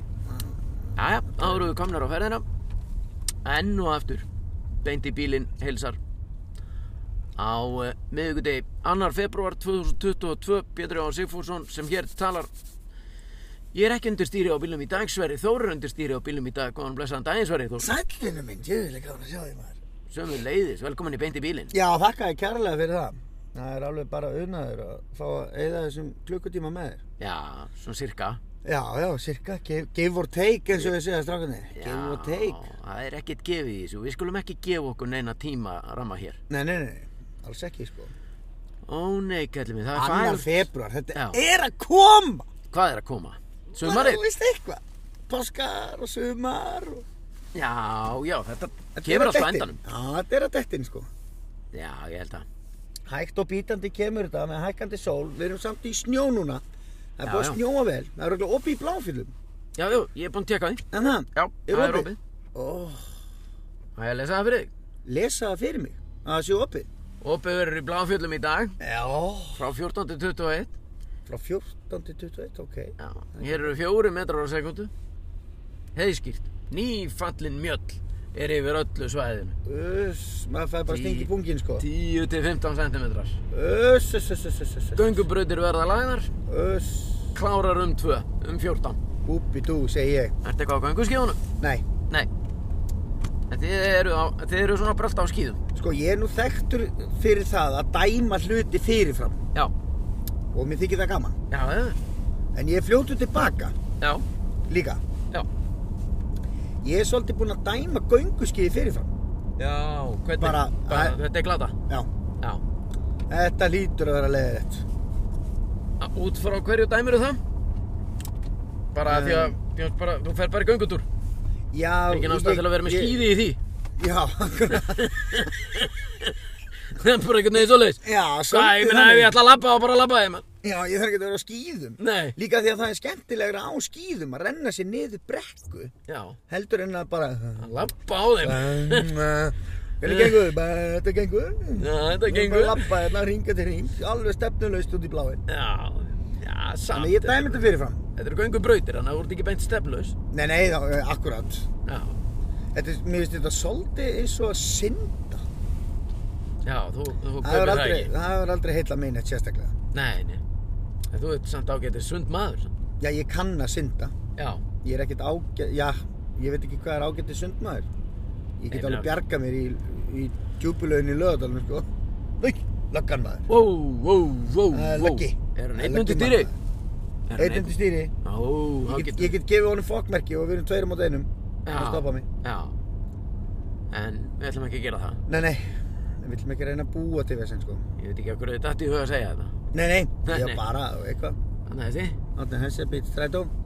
Jæja, þá eru við komnar á ferðina. Enn og aftur, beint í bílinn heilsar. Á uh, miðugudegi 2. februar 2022, Pétur Jón Sigfússon sem hér talar. Ég er ekki undir stýri á bílum í dag, Sverri Þór er undir stýri á bílum í dag. Góðan blessaðan daginn, Sverri Þór. Sællinu minn, djöðulega gaman að sjá þig maður. Sömu leiðis, velkomin í beint í bílinn. Já, þakka þér kærlega fyrir það. Það er alveg bara unnaður að fá að eyða þessum klukkutíma með þér. Já, svona cirka. Já, já, cirka, give, give or take eins og við segja strákunni. Give or take. það er ekkert gefið í þessu. Við skulum ekki gefa okkur neina tíma ramma hér. Nei, nei, nei, alls ekki sko. Ó nei, kallið minn, það er Annar fagurt. februar, þetta Já. er að koma! Hvað er að koma? Þú Sumarið? veist eitthvað. Páskar og sumar og... Já, já, þetta, Þetta er kemur að alltaf detta inn. endanum. Já, þetta er að dettin sko. Já, ég held að. Hægt og bítandi kemur þetta með hækkandi sól. Við erum samt í snjó núna. Það er Já, búið að já. snjóa vel. Það er örugglega opið í bláfýlum. Já, jú, ég er búinn að tjekka því. En það, Já, það er opið. Ó, Það er að lesa það fyrir þig. lesa það fyrir mig að það sé opið Opið verður í Bláfjöllum í dag Já frá 14.21. Frá 14 til 21, ok Já, hér eru fjóri metrar á sekundu. Heiðskýrt, nýfallin mjöll er yfir öllu svæðinu. Uss, maður fær bara stingi pungin sko 10-15 cm. Uss, uss, uss, uss, uss, uss Göngubrautir verða lagðar, Uss klárar um 2, um 14. Búbi dú, segi ég Ertu eitthvað á gönguskíðunum? Nei, Nei. En Þið eru, á, þið eru svona brölt á skíðum. sko ég er nú þekktur fyrir það að dæma hluti fyrirfram Já. Og mér þykir það gaman Já, eh, En ég er fljótu tilbaka já, líka já. Ég er svolítið búinn að dæma gönguskiði fyrirfram Já, hvernig? Bara- bara þetta er glata. Já, Já. þetta lítur að vera leiðilegt Á- Út frá hverju dæmiru það? Bara Eh. því að, því að bara, þú fer bara í göngutúr. Já Engin ástæð til að vera með ég- skíði í því. Já, akkurat Það er bara einhvern veginn svoleiðis. Já, Hvað, ég svolítið meina þannig. ef ég ætla að labba og bara labba þeim. Já, ég þarf ekki að vera á skýðum. Nei. Líka því að það er skemmtilegra á skýðum að renna sér niður brekku Já, heldur en að bara... að labba á þeim. Hvernig gengur? Bara, Þetta gengur. Já, þetta Ég er gengur. Bara lappa hérna, ringa til ring, alveg stefnulegst út í blái. Já, já, samt. Þannig ég dæmi þetta fyrirfram. Þetta eru göngubrautir, þannig að þú ert ekki beint steflaus. Nei, nei, þá, eh, akkurat. Já, Þetta, er- mér finnst þetta svolítið eins og að synda. já, þú, þú Það hefur kaupir það aldrei, ekki. það hefur aldrei heilla minn eitt sérstaklega. Nei, nei. En þú ert samt ágætið sund maður. samt. Já, ég kann að synda. Já, Ég er ekkert ágætt, já, ég veit ekki hvað er ágættið sundmaður. Nei, Ég get ég alveg meina- bjarga mér í, í djúpulauðin í lögadalunum, sko. Nei, löggan maður. Ó, ó, ó, ó. Það er löggi. Er hann Það er einn löggi undir dýri? maður. Einn undir stýri. Ó, Ég þá get, getur ég get gefið honum fokkmerki og við erum tveir á mót einum. Já. Það stoppa mig. Já. En við ætlum ekki að gera það. Nei, nei, við viljum ekki reyna að búa til þessin, sko. Ég veit ekki okkur að þetta í huga að segja þetta. Nei, Nei, nei, ég nei. var bara, eitthvað. Þannig að þessi, Áttin hessi að býta strætó.